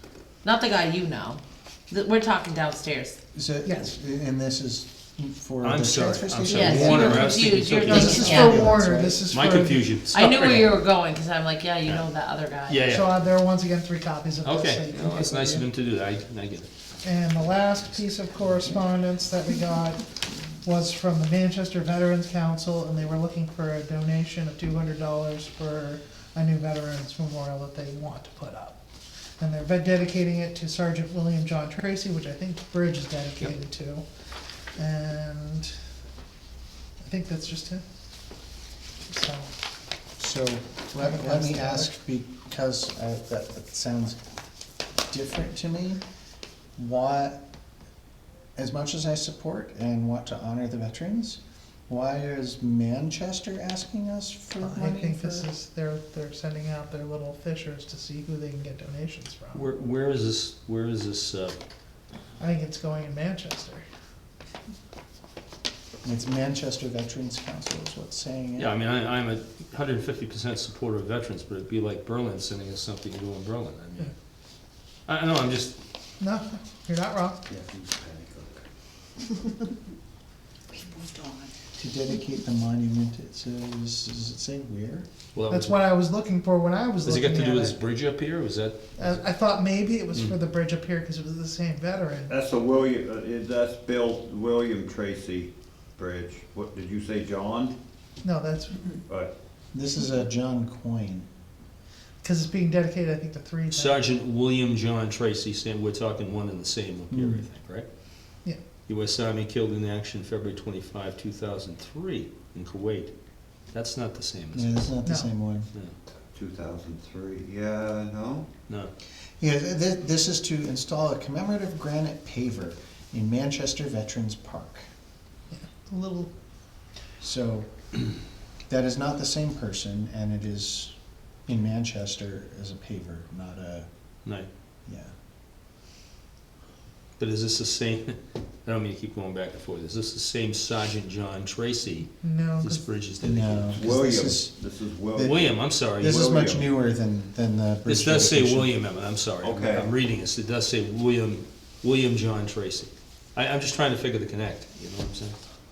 Not the guy you know. Th- We're talking downstairs. So, Yes. and this is for the I'm sorry, transfer I'm station? sorry. Yes, Warner, I was thinking confused. You're something No, thinking- this is yeah. for Warner, Right. this is for. My confusion. I knew where Sorry. you were going because I'm like, yeah, you know that other guy. Yeah, So yeah. uh, there are once again three copies of this. so Okay, you can uh, well, that's take a nice of look. him to do that. I, I get it. And the last piece of correspondence that we got was from the Manchester Veterans Council, and they were looking for a donation of two hundred dollars for a new veterans memorial that they want to put up. And they're dedicating it to Sergeant William John Tracy, which I think Bridge is dedicated to. And I think that's just it. So, So, let, let me ask, because I, that, that sounds different to me, why, as much as I support and want to honor the veterans, why is Manchester asking us for I money think for? this is, they're, they're sending out their little fishers to see who they can get donations from. Where, where is this, where is this, uh, I think it's going in Manchester. It's Manchester Veterans Council is what's saying it. yeah, I mean, I, I'm a hundred and fifty percent supporter of veterans, but it'd be like Berlin sending us something to do in Berlin, I mean. I, I know, I'm just, No, you're not wrong. To dedicate the monument, it says, does it say where? well, That's what I was looking for when I was does it looking got to do at with this it. bridge up here? Was that, I, I thought maybe it was for Mm. the bridge up here because it was the same veteran. That's the William, uh, is- that's Bill, William Tracy Bridge. What, did you say John? No, that's But This is a John Coyne. because it's being dedicated, I think, to three. veterans. Sergeant William John Tracy, Sam, we're talking one and the same up here, I Mm. think, right? Yeah. US Army killed in action February twenty-five, two thousand three in Kuwait. That's not the same, Yeah, is it? that's not the No. same one. No, two thousand three, yeah, no? no. Yeah, th- th- this is to install a commemorative granite paver in Manchester Veterans Park. A little. So that is not the same person, and it is in Manchester as a paver, not a, No, yeah. but is this the same, I don't mean to keep going back and forth, is this the same Sergeant John Tracy? No, 'cause This bridge is dedicated. No, 'cause William, this this is, is William. William, I'm sorry. this is much William. newer than, than the. This bridge does say dedication. William, Emmett, I'm sorry. I'm- Okay. I'm reading this, it does say William, William John Tracy. I, I'm just trying to figure the connect, you know what I'm saying?